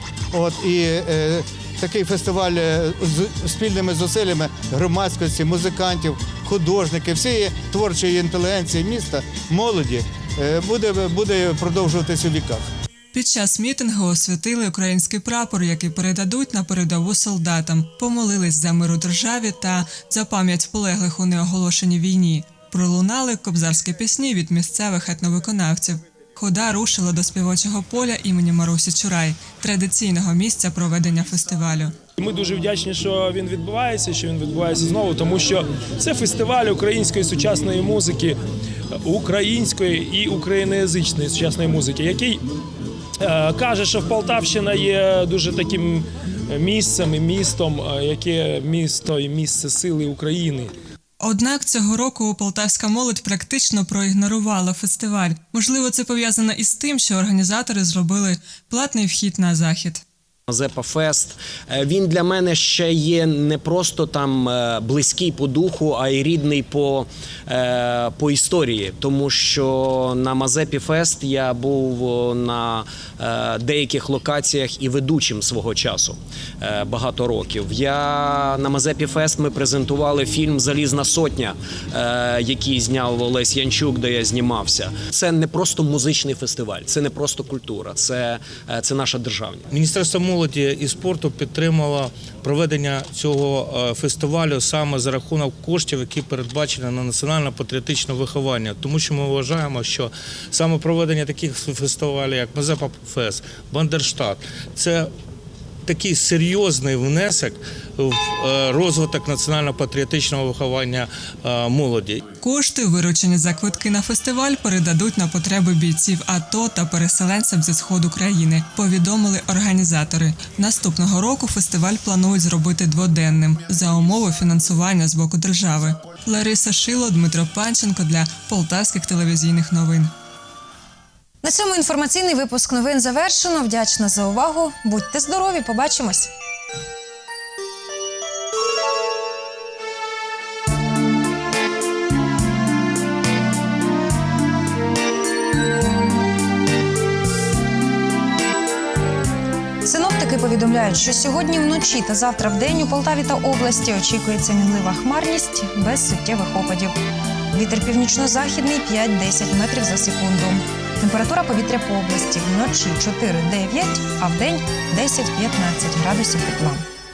От і е, такий фестиваль е, з спільними зусиллями громадськості, музикантів, художників, всієї творчої інтелігенції міста, молоді е, буде, буде продовжуватись у віках. Під час мітингу освятили український прапор, який передадуть на передову солдатам, помолились за мир у державі та за пам'ять полеглих у неоголошеній війні. Пролунали кобзарські пісні від місцевих етновиконавців. Хода рушила до співочого поля імені Марусі Чурай, традиційного місця проведення фестивалю. Ми дуже вдячні, що він відбувається, що він відбувається знову, тому що це фестиваль української сучасної музики, української і україноязичної сучасної музики, який е, каже, що в Полтавщина є дуже таким місцем і містом, е, яке місто і місце сили України. Однак цього року полтавська молодь практично проігнорувала фестиваль. Можливо, це пов'язано із тим, що організатори зробили платний вхід на захід. Мазепа Фест. Е, Він для мене ще є не просто там е, близький по духу, а й рідний по, е, по історії. Тому що на Мазепі Фест я був на деяких локаціях і ведучим свого часу багато років. Я на Мазепі Фест ми презентували фільм Залізна сотня, який зняв Олесь Янчук, де я знімався. Це не просто музичний фестиваль, це не просто культура, це, це наша державність. Міністерство молоді і спорту підтримала проведення цього е, фестивалю саме за рахунок коштів, які передбачені на національно-патріотичне виховання. Тому що ми вважаємо, що саме проведення таких фестивалів, як Мазепа Фест, Бандерштат, це такий серйозний внесок в е, розвиток національно-патріотичного виховання е, молоді. Кошти, виручені за квитки на фестиваль, передадуть на потреби бійців АТО та переселенцям зі сходу країни. Повідомили організатори. Наступного року фестиваль планують зробити дводенним за умови фінансування з боку держави. Лариса Шило, Дмитро Панченко для полтавських телевізійних новин. На цьому інформаційний випуск новин завершено. Вдячна за увагу. Будьте здорові, побачимось. Синоптики повідомляють, що сьогодні вночі та завтра в день у Полтаві та області очікується мінлива хмарність без суттєвих опадів. Вітер північно-західний 5-10 метрів за секунду. Температура повітря по області вночі 4-9, а в день 10-15 градусів тепла.